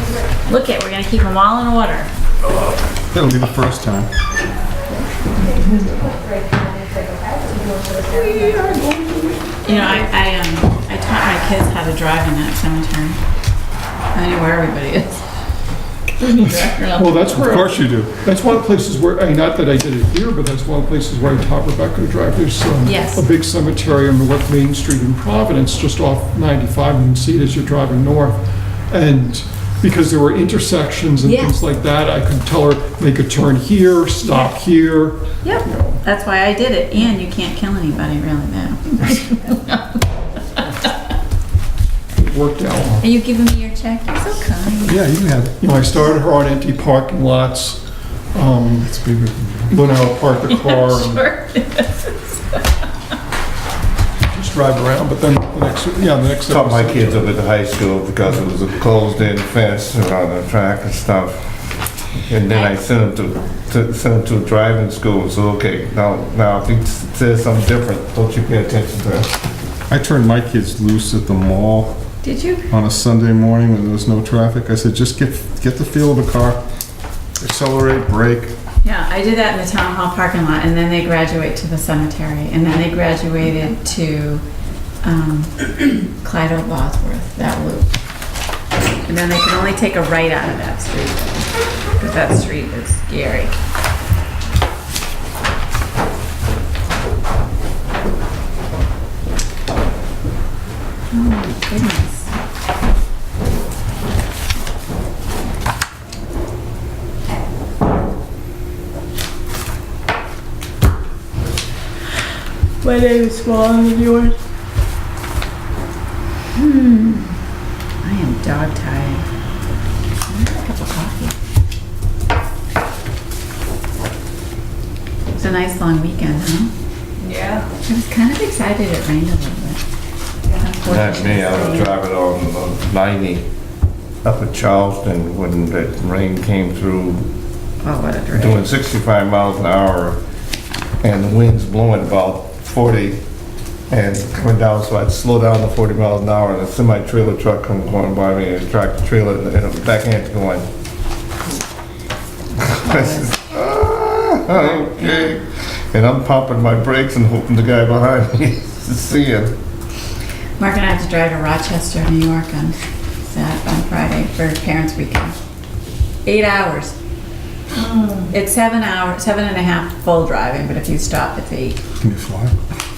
Look it, we're gonna keep them all in order. That'll be the first time. You know, I, I, um, I taught my kids how to drive in that cemetery. I know where everybody Well, is. that's Of where, course you do. that's one of the places where, I mean, not that I did it here, but that's one of the places where I taught Rebecca to drive. There's um, Yes. a big cemetery on North Main Street in Providence, just off 95, and you can see it as you're driving north. And because there were intersections and Yes. things like that, I could tell her, make a turn here, stop here. Yep, that's why I did it, and you can't kill anybody really now. It worked out. Are you giving me your check? You're so kind. Yeah, you can have it. You know, I started her on empty parking lots, um, It's bigger than you. went out, parked the car, and Sure. just drive around, but then the next, yeah, the next. Taught my episode- kids up at the high school because it was a closed-in fence around the track and stuff. And then I sent them to, to, sent them to driving school, so okay, now, now if it says something different, don't you pay attention to it. I turned my kids loose at the mall Did you? on a Sunday morning when there was no traffic. I said, just get, get the feel of the car, accelerate, brake. Yeah, I did that in the town hall parking lot, and then they graduate to the cemetery, and then they graduated to um, Clyde O. Bosworth, that loop. And then they can only take a right out of that street, because that street is scary. Oh my goodness. My name is smaller than yours. I am dog tired. Can I have a cup of coffee. It was a nice long weekend, huh? Yeah. I was kind of excited it rained a little bit. Not me, I was driving on uh, ninety up at Charleston when that rain came through, Oh, what a drag. doing sixty-five miles an hour, and the wind's blowing about forty, and went down, so I'd slow down to forty miles an hour, and a semi-trailer truck come going by me, and a tractor trailer, and a backhand going. I says, "Ah, Okay, and I'm popping my brakes and hoping the guy behind me is seeing. Mark and I have to drive to Rochester, New York on Sat, on Friday for Parents Weekend. Eight hours. It's seven hours, seven and a half full driving, but if you stop, it's eight. Can you fly?